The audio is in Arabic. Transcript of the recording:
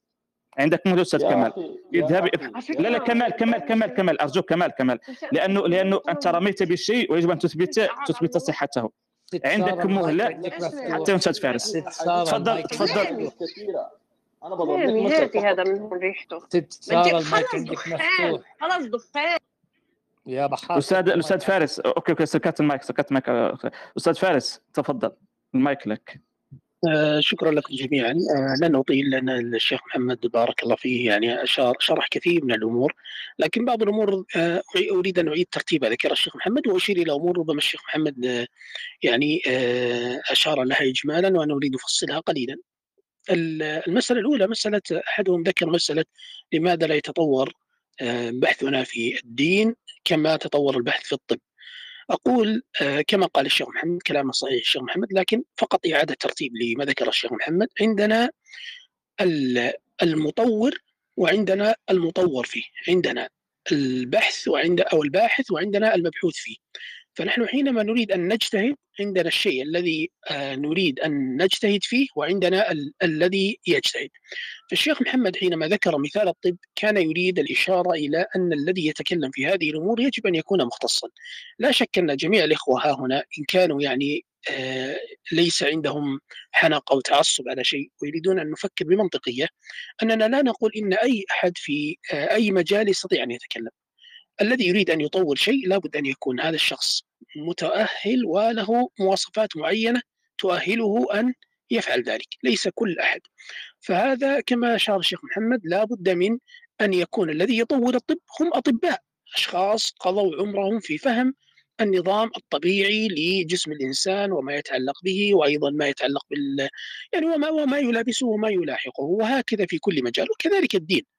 عندك مهلة أستاذ كمال. اذهب لا لا كمال كمال كمال كمال. أرجوك كمال كمال. لأنه لأنه أنت رميت بالشيء ويجب أن تثبت تثبت صحته. عندك مهلة؟ حتى أستاذ فارس. تفضل تفضل. أنا بضرب لك فقط. هذا من ريحته. سارة المايك عندك مفتوح. خلص دخان. يا بحار. أستاذ الاستاذ فارس أوكي أوكي سكت المايك سكت المايك. أستاذ فارس تفضل. المايك لك. آه، شكرا لكم جميعا. آه، لن أطيل لأن الشيخ محمد بارك الله فيه يعني اشار شرح كثير من الأمور. لكن بعض الأمور آه، أريد أن أعيد ترتيبها. ذكر الشيخ محمد وأشير إلى أمور ربما الشيخ محمد آه، يعني آه، أشار لها اجمالا وأنا أريد أفصلها قليلا. ال- المسألة الأولى مسألة أحدهم ذكر مسألة لماذا لا يتطور آه، بحثنا في الدين كما تطور البحث في الطب. أقول آه، كما قال الشيخ محمد كلامه صحيح الشيخ محمد لكن فقط إعادة ترتيب لما ذكر الشيخ محمد. عندنا ال- المطور وعندنا المطور فيه. عندنا البحث وعند أو الباحث وعندنا المبحوث فيه. فنحن حينما نريد أن نجتهد عندنا الشيء الذي آه، نريد أن نجتهد فيه وعندنا ال- الذي يجتهد فالشيخ محمد حينما ذكر مثال الطب كان يريد الإشارة إلى أن الذي يتكلم في هذه الأمور يجب أن يكون مختصا لا شك أن جميع الإخوة ها هنا إن كانوا يعني آه، ليس عندهم حنق أو تعصب على شيء ويريدون أن نفكر بمنطقية أننا لا نقول إن أي أحد في آه، أي مجال يستطيع أن يتكلم. الذي يريد أن يطور شيء لابد أن يكون هذا الشخص متأهل وله مواصفات معينة تؤهله أن يفعل ذلك، ليس كل أحد. فهذا كما أشار الشيخ محمد لابد من أن يكون الذي يطور الطب هم أطباء، أشخاص قضوا عمرهم في فهم النظام الطبيعي لجسم الإنسان وما يتعلق به وأيضا ما يتعلق بال يعني وما وما يلابسه وما يلاحقه وهكذا في كل مجال وكذلك الدين